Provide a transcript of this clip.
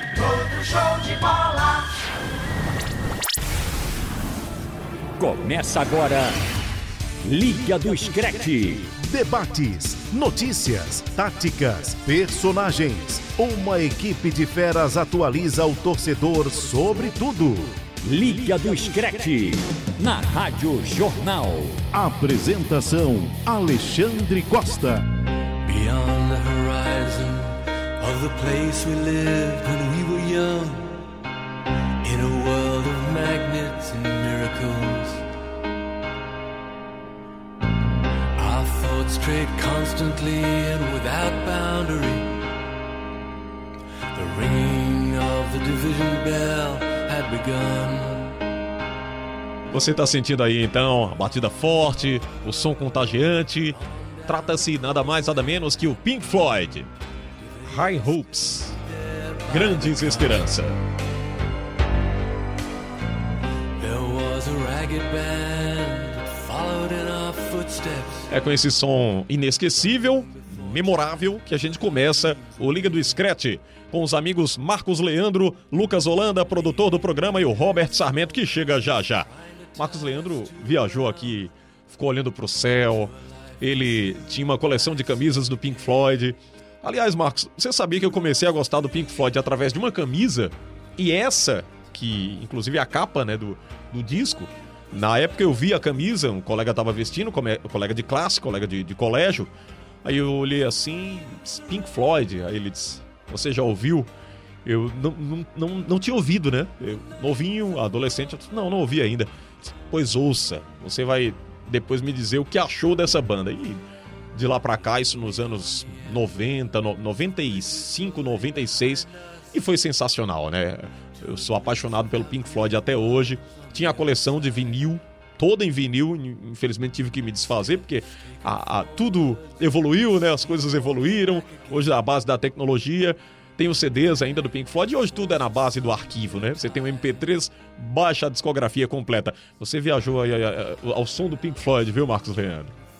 todo show de bola. Começa agora. Liga do Screte. Debates, notícias, táticas, personagens. Uma equipe de feras atualiza o torcedor sobre tudo. Liga do Screte. Na Rádio Jornal. Apresentação: Alexandre Costa. Beyond the horizon of the place we lived when we were young, in a world of magnets and miracles, our thoughts strayed constantly and without boundary. The ringing of the division bell had begun. Você tá sentindo aí então a batida forte, o som contagiante. Trata-se nada mais nada menos que o Pink Floyd. High Hopes. Grandes Esperança. There was a ragged band that followed in our footsteps. É com esse som inesquecível, memorável, que a gente começa o Liga do Scratch com os amigos Marcos Leandro, Lucas Holanda, produtor do programa, e o Robert Sarmento, que chega já já. Marcos Leandro viajou aqui, ficou olhando pro céu, ele tinha uma coleção de camisas do Pink Floyd. Aliás, Marcos, você sabia que eu comecei a gostar do Pink Floyd através de uma camisa? E essa, que inclusive é a capa né, do, do disco, na época eu vi a camisa, um colega tava vestindo, come- colega de classe, colega de, de colégio. Aí eu olhei assim, Pink Floyd. Aí ele disse: Você já ouviu? Eu não, não, não, não tinha ouvido, né? Eu, novinho, adolescente, eu disse, não, não ouvi ainda. Disse, pois ouça, você vai depois me dizer o que achou dessa banda. E de lá pra cá, isso nos anos 90, no- 95, 96, e foi sensacional, né? Eu sou apaixonado pelo Pink Floyd até hoje. Tinha a coleção de vinil, toda em vinil, in- infelizmente tive que me desfazer, porque a, a- tudo evoluiu, né? As coisas evoluíram, hoje é a base da tecnologia. Tem os CDs ainda do Pink Floyd e hoje tudo é na base do arquivo, né? Você tem um MP3, baixa a discografia completa. Você viajou aí, aí, aí, ao som do Pink Floyd, viu, Marcos Leandro?